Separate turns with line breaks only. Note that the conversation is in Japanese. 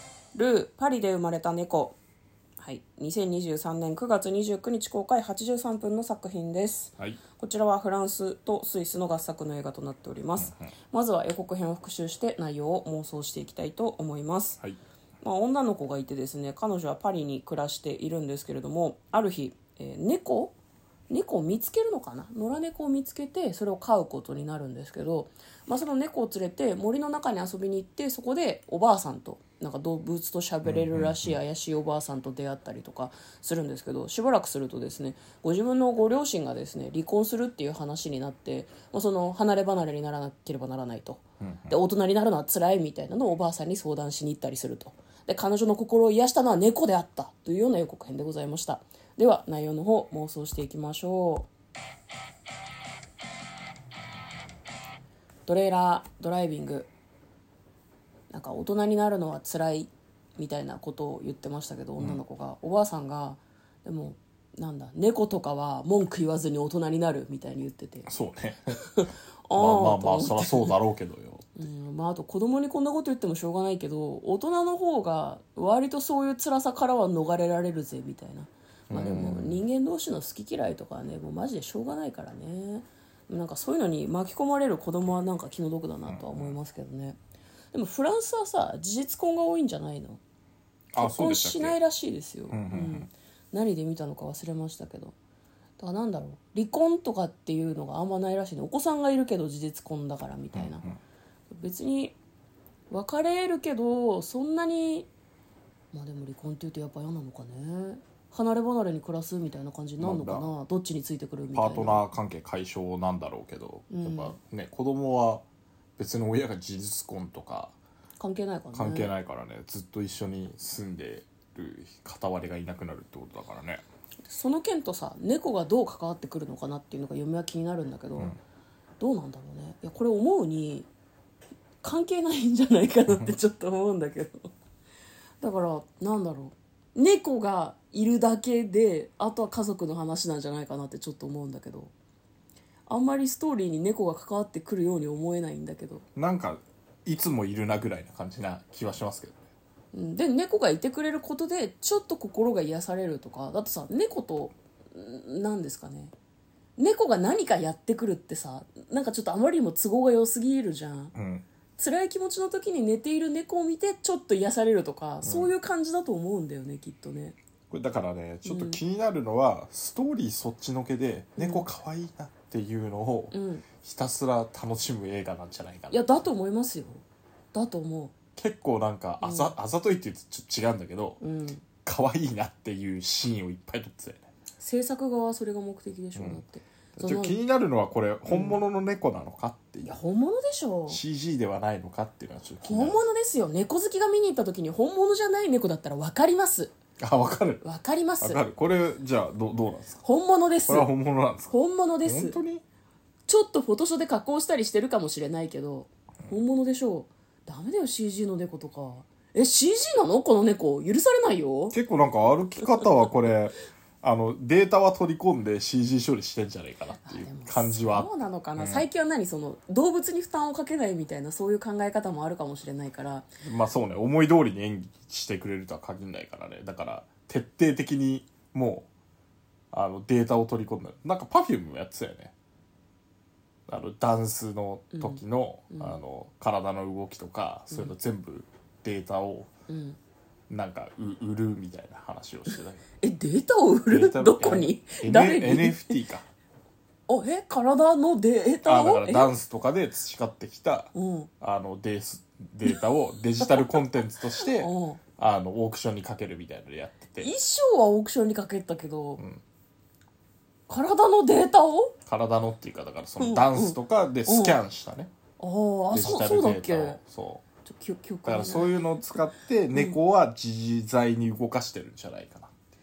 ルー、パリで生まれた猫。はい、2023年9月29日公開83分の作品です。
はい。
こちらはフランスとスイスの合作の映画となっております。まずは予告編を復習して内容を妄想していきたいと思います。
はい。
まあ、女の子がいてですね、彼女はパリに暮らしているんですけれども、ある日、えー猫猫を見つけるのかな野良猫を見つけてそれを飼うことになるんですけど、まあ、その猫を連れて森の中に遊びに行ってそこでおばあさんとなんか動物と喋れるらしい怪しいおばあさんと出会ったりとかするんですけどしばらくするとですねご自分のご両親がですね離婚するっていう話になって、まあ、その離れ離れにならなければならないとで大人になるのは辛いみたいなのをおばあさんに相談しに行ったりするとで彼女の心を癒したのは猫であったというような予告編でございましたでは内容の方妄想していきましょうトレーラードライビングなんか大人になるのは辛いみたいなことを言ってましたけど女の子が、おばあさんがでもなんだ猫とかは文句言わずに大人になるみたいに言ってて
そうね。
あ
まあまあま
と思っ
あ、
て
そりゃそうだろうけど よ。
うんまあ、あと子供にこんなこと言ってもしょうがないけど大人の方が割とそういう辛さからは逃れられるぜみたいな、まあ、でも人間同士の好き嫌いとかはねもうマジでしょうがないからねなんかそういうのに巻き込まれる子供はなんか気の毒だなとは思いますけどねでもフランスはさ事実婚が多いんじゃないの
あ、
結
そう
婚
でし
した
っ
ない
け
らしいですよ、うん何で見たのか忘れましたけどだからなんだろう離婚とかっていうのがあんまないらしいねお子さんがいるけど事実婚だからみたいな、別に別れるけどそんなにまあでも離婚って言うとやっぱ嫌なのかね離れ離れに暮らすみたいな感じになるのかな
な
どっちについてくるみたいな
パートナー関係解消なんだろうけど、やっぱね、子供は別に親が事実婚とか
関係ないかな
関係ないからね、ずっと一緒に住んでる片割れがいなくなるってことだからね。
その件とさ猫がどう関わってくるのかなっていうのが嫁は気になるんだけど、どうなんだろうねいやこれ思うに関係ないんじゃないかなってちょっと思うんだけどだからなんだろう猫がいるだけであとは家族の話なんじゃないかなってちょっと思うんだけどあんまりストーリーに猫が関わってくるように思えないんだけど
なんか、いつもいるなぐらいな感じな気はしますけどね。
うんで猫がいてくれることでちょっと心が癒されるとかだってさ猫とんなんですかね猫が何かやってくるってさなんかちょっとあまりにも都合が良すぎるじゃん
うん。
辛い気持ちの時に寝ている猫を見てちょっと癒されるとか、そういう感じだと思うんだよねきっとね
これだからねちょっと気になるのは、ストーリーそっちのけで猫可愛いなっていうのを
うん
ひたすら楽しむ映画なんじゃないか
いや
な
だと思いますよだと思
結構なんかあざ,、あざといって言うとちょっと違うんだけど
ううん
可愛いなっていうシーンをいっぱい撮ってたよね
制作側はそれが目的でしょう、だってそ
ちょっ
の
と気
い
になるのはこれ本物の猫なのかっていう、
や本物でしょ
CG ではないのかっていうのはちょっと気にな
本
る
物ですよ猫好きが見に行った時に本物じゃない猫だったら分かります
あわかる
わかります
わかるこれじゃあどどうなんですか
本物です
これは本物なんですか
本物で
本
す
当に
ちょっとフォトショーで加工したりしてるかもしれないけど本物でしょうダメだよ CG の猫とかえ CG なのこの猫許されないよ
結構なんか歩き方はこれあのデータは取り込んで CG 処理してんじゃないかなっていう感じはあっ
そうなのかな、最近は何その動物に負担をかけないみたいなそういう考え方もあるかもしれないから
まあそうね思い通りに演技してくれるとは限らないからねだから徹底的にもうあのデータを取り込んだなんか Perfume もやってたよねあのダンスの時の,、あの体の動きとかそういうの全部データを
うん
なんかう売るみたいな話をしてたけ
えデータを売
どデ
る
ータ
どこに
え N-
誰に、
NFT か
あえ体のデータ
あだか
を
らダンスとかで培ってきた
えうん
あのデースデータ をデジタルコンテンツとして
うん
あのオークションにかけるみたいなのやってて
衣装はオークションにかけたけど、体のデータを
体のっていうかだからそ
うん
のダンスとかでスキャンしたね
ああ
デジ
そう
タ
そう
ル
だ
デ
っ
ー
け
タを
ち
そう
ょ記憶記憶が
だか
な
ら
い
そういうのを使って猫は自在に動かしてるんじゃないかな